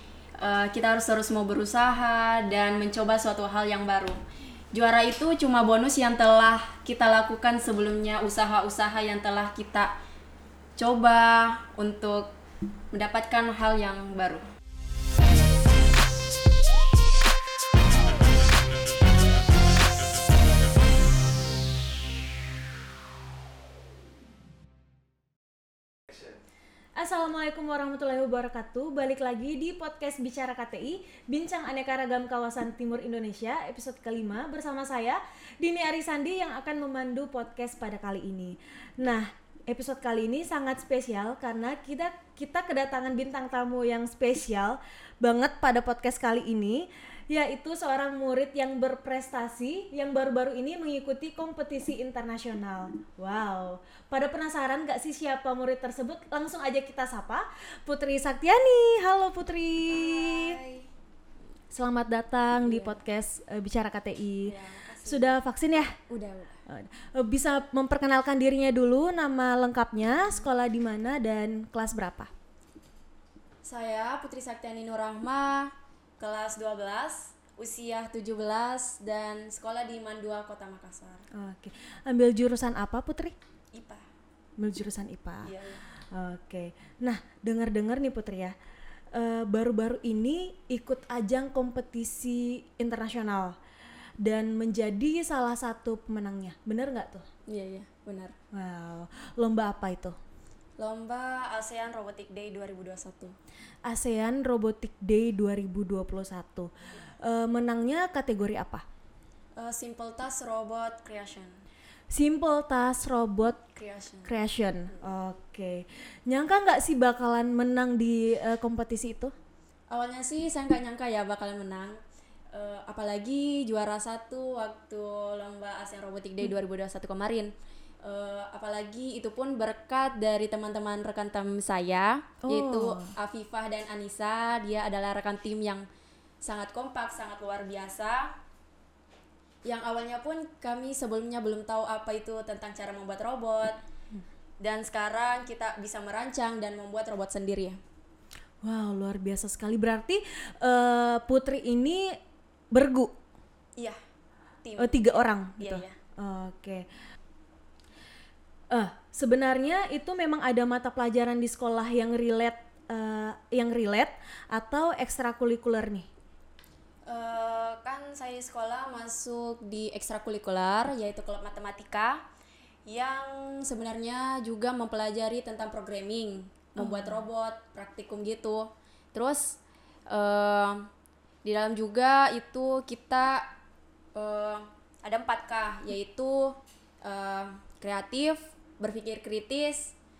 uh, kita harus terus mau berusaha dan mencoba suatu hal yang baru. Juara itu cuma bonus yang telah kita lakukan sebelumnya, usaha-usaha yang telah kita coba untuk mendapatkan hal yang baru. Assalamualaikum warahmatullahi wabarakatuh. Balik lagi di podcast Bicara KTI, Bincang Aneka Ragam Kawasan Timur Indonesia, episode kelima bersama saya Dini Arisandi yang akan memandu podcast pada kali ini. Nah, episode kali ini sangat spesial karena kita kita kedatangan bintang tamu yang spesial banget pada podcast kali ini yaitu seorang murid yang berprestasi yang baru-baru ini mengikuti kompetisi internasional. Wow, pada penasaran gak sih siapa murid tersebut? Langsung aja kita sapa Putri Saktiani. Halo Putri. Hai. Selamat datang di Iya. podcast eh, Bicara KTI. Makasih. Sudah vaksin ya? Udah. Eh, bisa memperkenalkan dirinya dulu, nama lengkapnya, sekolah di mana dan kelas berapa? Saya Putri Saktiani Nurahma, kelas 12, usia 17 dan sekolah di Mandua Kota Makassar. Oke. Ambil jurusan apa Putri? IPA. Ambil jurusan IPA. Iya, iya. Oke. Nah, dengar-dengar nih Putri ya. eh, baru-baru ini ikut ajang kompetisi internasional dan menjadi salah satu pemenangnya. Bener nggak tuh? Iya, iya, benar. Wow. Lomba apa itu? Lomba ASEAN Robotic Day 2021. ASEAN Robotic Day 2021. Eh, menangnya kategori apa? Eh, simple Task Robot Creation. Simple Task Robot Creation. Creation. Oke. Nyangka nggak sih bakalan menang di eh, kompetisi itu? Awalnya sih saya nggak nyangka ya bakalan menang. Eh, apalagi juara satu waktu lomba ASEAN Robotic Day 2021 kemarin. Eh, apalagi itu pun berkat dari teman-teman rekan tim saya yaitu Oh. Afifah dan Anissa. Dia adalah rekan tim yang sangat kompak, sangat luar biasa. Yang awalnya pun kami sebelumnya belum tahu apa itu tentang cara membuat robot. Dan sekarang kita bisa merancang dan membuat robot sendiri ya. Wow, luar biasa sekali. Berarti eh, Putri ini bergu Iya. Tim. eh, tiga orang Iya, gitu. iya. Oke. Eh, sebenarnya itu memang ada mata pelajaran di sekolah yang relate eh, yang relate atau ekstrakurikuler nih. Eh, kan saya di sekolah masuk di ekstrakurikuler yaitu klub matematika yang sebenarnya juga mempelajari tentang programming, membuat robot, praktikum gitu. Terus eh, di dalam juga itu kita eh, ada 4K yaitu eh, kreatif, berpikir kritis,